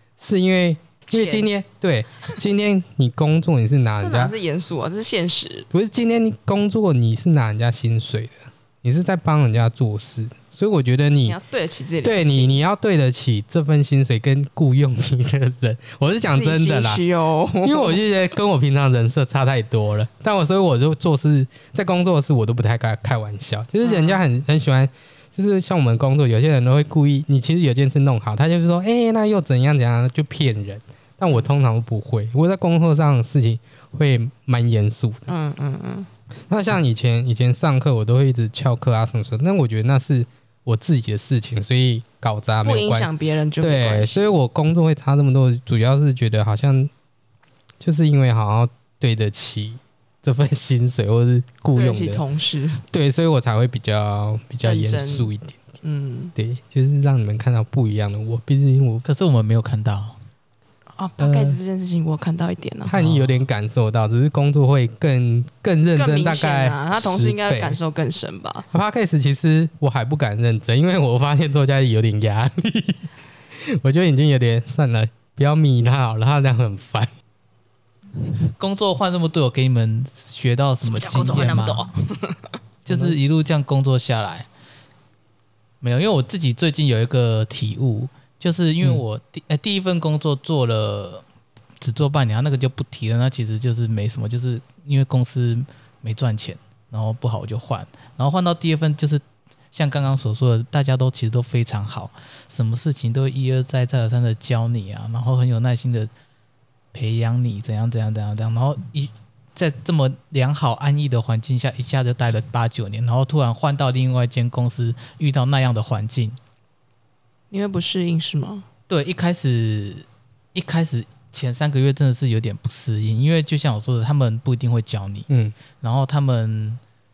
是因为因为钱今天对今天你工作你是拿这人哪家是严肃啊，这是现实。不是今天你工作你是拿人家薪水的，你是在帮人家做事，所以我觉得你你要对得起自己的对良你心，你要对得起这份薪水跟雇佣你的人，我是讲自己真的心啦。虚哦。因为我就觉得跟我平常人设差太多了，但我所以我就做事在工作的事我都不太开开玩笑，就是人家很很喜欢，就是像我们工作有些人都会故意，你其实有件事弄好，他就是说，哎、那又怎样怎样就骗人，但我通常都不会，我在工作上的事情会蛮严肃的。嗯嗯嗯，那像以前以前上课我都会一直翘课啊什么什么，但我觉得那是我自己的事情，所以搞砸不啊没有影关系。响别人就没对，关系。所以我工作会差这么多，主要是觉得好像就是因为好像对得起这份薪水，或是雇对得佣起的，同事，对，所以我才会比较比较认严真肃一点，嗯对，就是让你们看到不一样的我。毕竟我可是我们没有看到，啊 p 呃 o d 这件事情我有看到一点了、啊他已经有点感受到，只是工作会更更认更真，大明显概啊，他同事应该感受。受更深吧？ Podcast 其实我还不敢认真，因为我发现作家有点压力， 我觉得已经有点算了，不要迷他好了，他这样很烦。工作换这么多，有给你们学到什么什么叫工经作换那验么吗？多？就是一路这样工作下来，没有，因为我自己最近有一个体悟，就是因为我第、呃第一份工作做了只做半年，然后那个就不提了，那其实就是没什么，就是因为公司没赚钱，然后不好我就换，然后换到第二份就是。像刚刚所说的，大家都其实都非常好，什么事情都一而再、再而三的教你啊，然后很有耐心的培养你，怎样怎样怎样怎样，然后一在这么良好安逸的环境下，一下就待了八九年，然后突然换到另外一间公司，遇到那样的环境，你会不适应是吗？对，一开始一开始前三个月真的是有点不适应，因为就像我说的，他们不一定会教你，嗯，然后他们